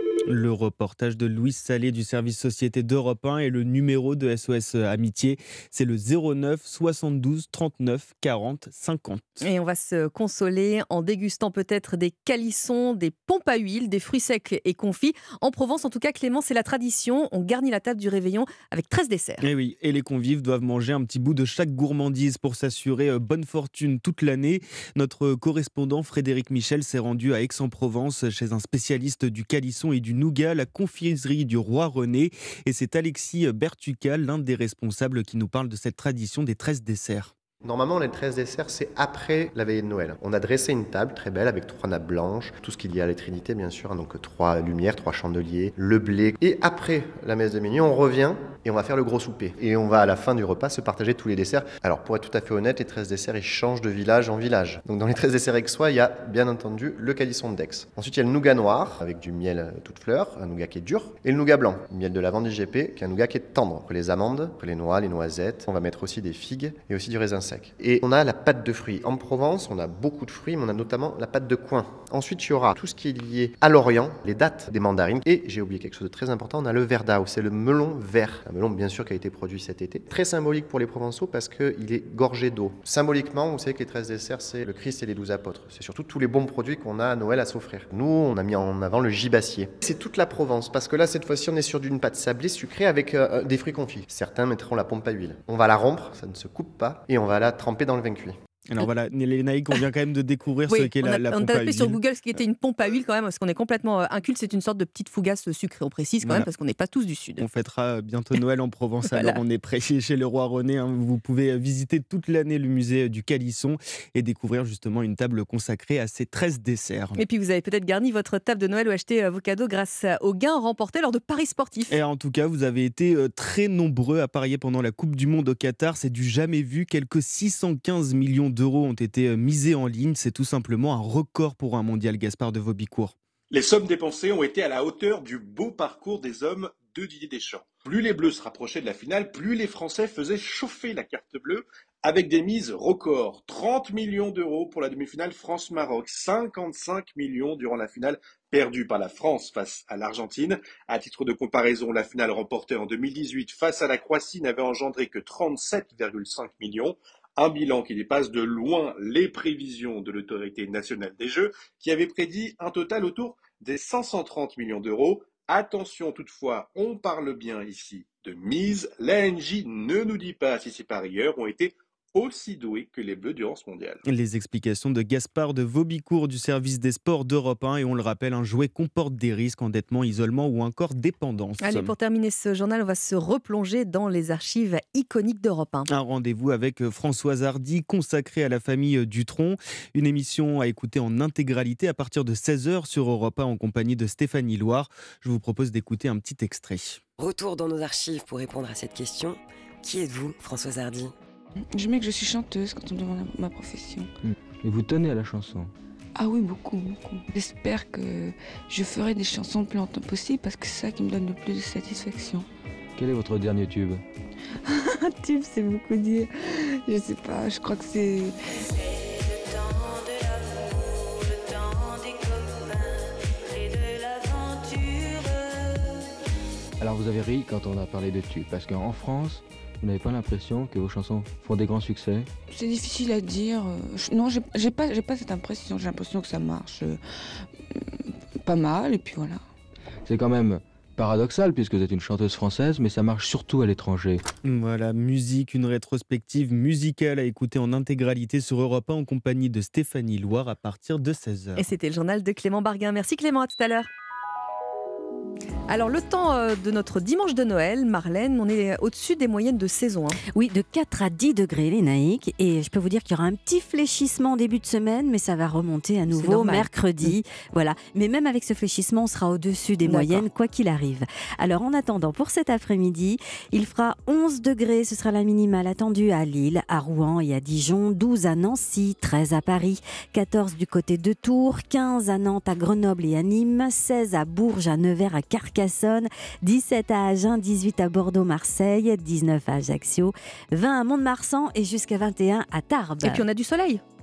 Le reportage de Louis Salé du service Société d'Europe 1 et le numéro de SOS Amitié, c'est le 09 72 39 40 50. Et on va se consoler en dégustant peut-être des calissons, des pompes à huile, des fruits secs et confits. En Provence, en tout cas, Clément, c'est la tradition. On garnit la table du réveillon avec 13 desserts. Et oui, et les convives doivent manger un petit bout de chaque gourmandise pour s'assurer euh, bonne fortune toute l'année. Notre correspondant Frédéric Michel s'est rendu à Aix-en-Provence chez un spécialiste du calisson et du nougat, la confiserie du roi René. Et c'est Alexis Bertuca, l'un des responsables, qui nous parle de cette tradition des 13 desserts. Normalement, les 13 desserts, c'est après la veillée de Noël. On a dressé une table très belle avec trois nappes blanches, tout ce qu'il y a à la Trinité, bien sûr, hein, donc trois lumières, trois chandeliers, le blé. Et après la messe de minuit, on revient et on va faire le gros souper. Et on va à la fin du repas se partager tous les desserts. Alors, pour être tout à fait honnête, les 13 desserts, ils changent de village en village. Donc, dans les 13 desserts soi, il y a bien entendu le calisson Dex. Ensuite, il y a le nougat noir avec du miel toute fleur, un nougat qui est dur, et le nougat blanc, miel de lavande IGP, qui est un nougat qui est tendre. Après les amandes, après les noix, les noisettes, on va mettre aussi des figues et aussi du raisin et on a la pâte de fruits. En Provence, on a beaucoup de fruits, mais on a notamment la pâte de coin. Ensuite, il y aura tout ce qui est lié à l'Orient, les dates des mandarines. Et j'ai oublié quelque chose de très important, on a le verdao, c'est le melon vert. Un melon, bien sûr, qui a été produit cet été. Très symbolique pour les Provençaux parce qu'il est gorgé d'eau. Symboliquement, vous savez que les 13 desserts, c'est le Christ et les 12 apôtres. C'est surtout tous les bons produits qu'on a à Noël à s'offrir. Nous, on a mis en avant le gibassier. C'est toute la Provence parce que là, cette fois-ci, on est sur d'une pâte sablée sucrée avec euh, des fruits confits. Certains mettront la pompe à huile. On va la rompre, ça ne se coupe pas, et on va la tremper dans le vin cuit. Alors voilà, les naïcs, on vient quand même de découvrir ce qu'est la, la, pompe on a, tapé sur Google ce qui était une pompe à huile quand même, parce qu'on est complètement euh, inculte. C'est une sorte de petite fougasse sucrée. On précise quand Voilà. même parce qu'on n'est pas tous du Sud. On fêtera euh, bientôt Noël en Provence. Voilà. Alors, on est prêt chez le roi René. hein. Vous pouvez visiter toute l'année le musée du Calisson et découvrir justement une table consacrée à ces 13 desserts. Et puis vous avez peut-être garni votre table de Noël ou acheté euh, vos cadeaux grâce aux gains remportés lors de paris sportifs. Et en tout cas, vous avez été euh, très nombreux à parier pendant la Coupe du Monde au Qatar. C'est du jamais vu. Quelques 615 millions d'euros ont été euh, misés en ligne. C'est tout simplement un record pour un mondial. Gaspard de Vaubicourt. Les sommes dépensées ont été à la hauteur du beau parcours des hommes de Didier Deschamps. Plus les Bleus se rapprochaient de la finale, plus les Français faisaient chauffer la carte bleue avec des mises records. 30 millions d'euros pour la demi-finale France-Maroc, 55 millions durant la finale perdue par la France face à l'Argentine. À titre de comparaison, la finale remportée en 2018 face à la Croatie n'avait engendré que 37,5 millions. Un bilan qui dépasse de loin les prévisions de l'autorité nationale des Jeux, qui avait prédit un total autour des 530 millions d'euros. Attention toutefois, on parle bien ici de mise. L'ANJ ne nous dit pas si ces parieurs ont été aussi doués que les Bleus durant ce mondial. Les explications de Gaspard de Vaubicourt du service des sports d'Europe 1. Et on le rappelle, un jouet comporte des risques, endettement, isolement ou encore dépendance. Allez, pour terminer ce journal, on va se replonger dans les archives iconiques d'Europe 1. Un rendez-vous avec euh, Françoise Hardy consacré à la famille euh, Dutronc. Une émission à écouter en intégralité à partir de 16h sur Europe 1 en compagnie de Stéphanie Loire. Je vous propose d'écouter un petit extrait. Retour dans nos archives pour répondre à cette question. Qui êtes-vous, Françoise Hardy? Je mets que je suis chanteuse quand on me demande ma profession. Et vous tenez à la chanson Ah oui, beaucoup, beaucoup. J'espère que je ferai des chansons le plus longtemps possible parce que c'est ça qui me donne le plus de satisfaction. Quel est votre dernier tube Un tube, c'est beaucoup dire. Je sais pas, je crois que c'est. Alors vous avez ri quand on a parlé de tube, parce qu'en France, vous n'avez pas l'impression que vos chansons font des grands succès? C'est difficile à dire. Je- Non, j'ai pas, j'ai pas cette impression. J'ai l'impression que ça marche euh, pas mal, et puis voilà. C'est quand même paradoxal puisque vous êtes une chanteuse française, mais ça marche surtout à l'étranger. Voilà, musique, une rétrospective musicale à écouter en intégralité sur Europe 1 en compagnie de Stéphanie Loire à partir de 16h. Et c'était le journal de Clément Barguin. Merci Clément, à tout à l'heure. Alors, le temps euh, de notre dimanche de Noël, Marlène, on est au-dessus des moyennes de saison. hein. Oui, de 4 à 10 degrés, les naïcs. Et je peux vous dire qu'il y aura un petit fléchissement en début de semaine, mais ça va remonter à nouveau mercredi. Voilà. Mais même avec ce fléchissement, on sera au-dessus des moyennes, quoi qu'il arrive. Alors, en attendant, pour cet après-midi, il fera 11 degrés. Ce sera la minimale attendue à Lille, à Rouen et à Dijon, 12 à Nancy, 13 à Paris, 14 du côté de Tours, 15 à Nantes, à Grenoble et à Nîmes, 16 à Bourges, à Nevers, à Carcassonne, 17 à Agen, 18 à Bordeaux, Marseille, 19 à Ajaccio, 20 à Mont-de-Marsan et jusqu'à 21 à Tarbes. Et puis on a du soleil.